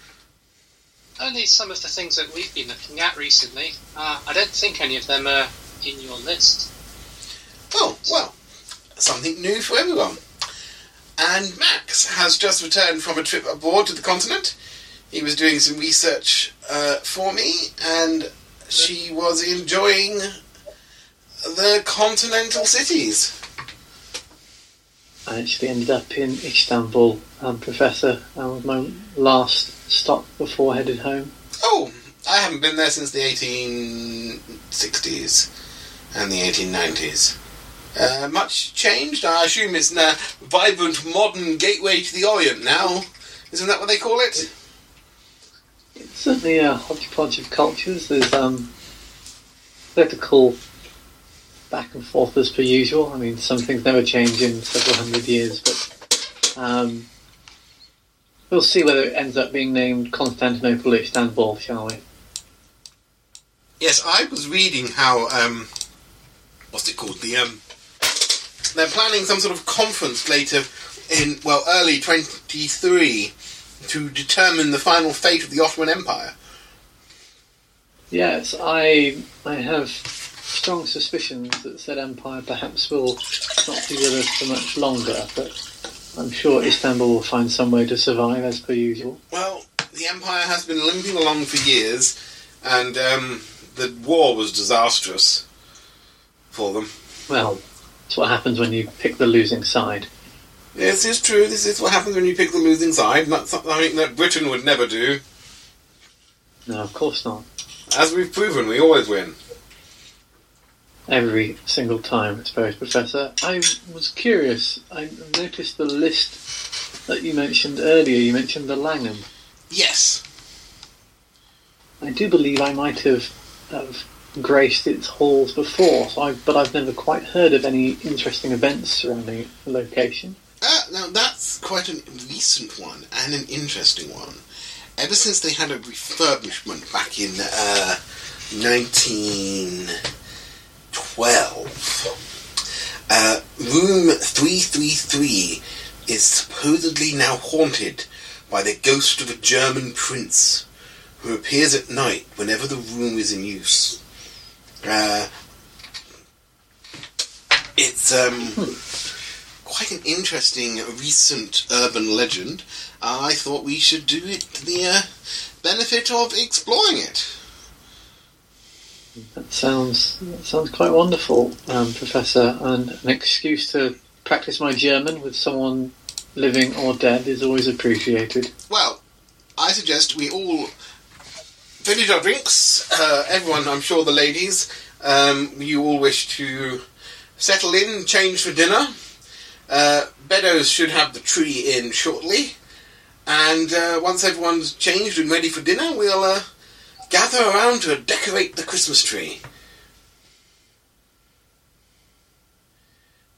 Only some of the things that we've been looking at recently. Uh, I don't think any of them are in your list. Oh, well, something new for everyone. And Max has just returned from a trip abroad to the continent. He was doing some research uh, for me, and she was enjoying the continental cities. I actually ended up in Istanbul, um, Professor. That was my last stop before I headed home. Oh, I haven't been there since the 1860s and the 1890s. Uh, much changed? I assume it's a vibrant modern gateway to the Orient now. Isn't that what they call it? It's certainly a hodgepodge of cultures. There's um, political back and forth as per usual. I mean, some things never change in several hundred years, but um, we'll see whether it ends up being named Constantinople or Istanbul, shall we? Yes, I was reading how um, what's it called? The um, they're planning some sort of conference later in well early twenty three to determine the final fate of the Ottoman Empire. Yes, I I have strong suspicions that said empire perhaps will not be with us for much longer, but I'm sure Istanbul will find some way to survive as per usual. Well, the empire has been limping along for years, and um, the war was disastrous for them. Well, it's what happens when you pick the losing side. This is true. This is what happens when you pick the losing side. That's something that Britain would never do. No, of course not. As we've proven, we always win. Every single time, I suppose, Professor. I was curious. I noticed the list that you mentioned earlier. You mentioned the Langham. Yes. I do believe I might have, have graced its halls before, so I, but I've never quite heard of any interesting events surrounding the location. Uh, now that's quite a recent one and an interesting one. Ever since they had a refurbishment back in uh, 1912, uh, room 333 is supposedly now haunted by the ghost of a German prince who appears at night whenever the room is in use. Uh, it's um, quite an interesting recent urban legend. I thought we should do it to the uh, benefit of exploring it. That sounds that sounds quite wonderful, um, Professor. And an excuse to practice my German with someone living or dead is always appreciated. Well, I suggest we all finish our drinks. Uh, everyone, I'm sure the ladies, um, you all wish to settle in, change for dinner. Uh, Beddoes should have the tree in shortly. And uh, once everyone's changed and ready for dinner, we'll uh, gather around to decorate the Christmas tree.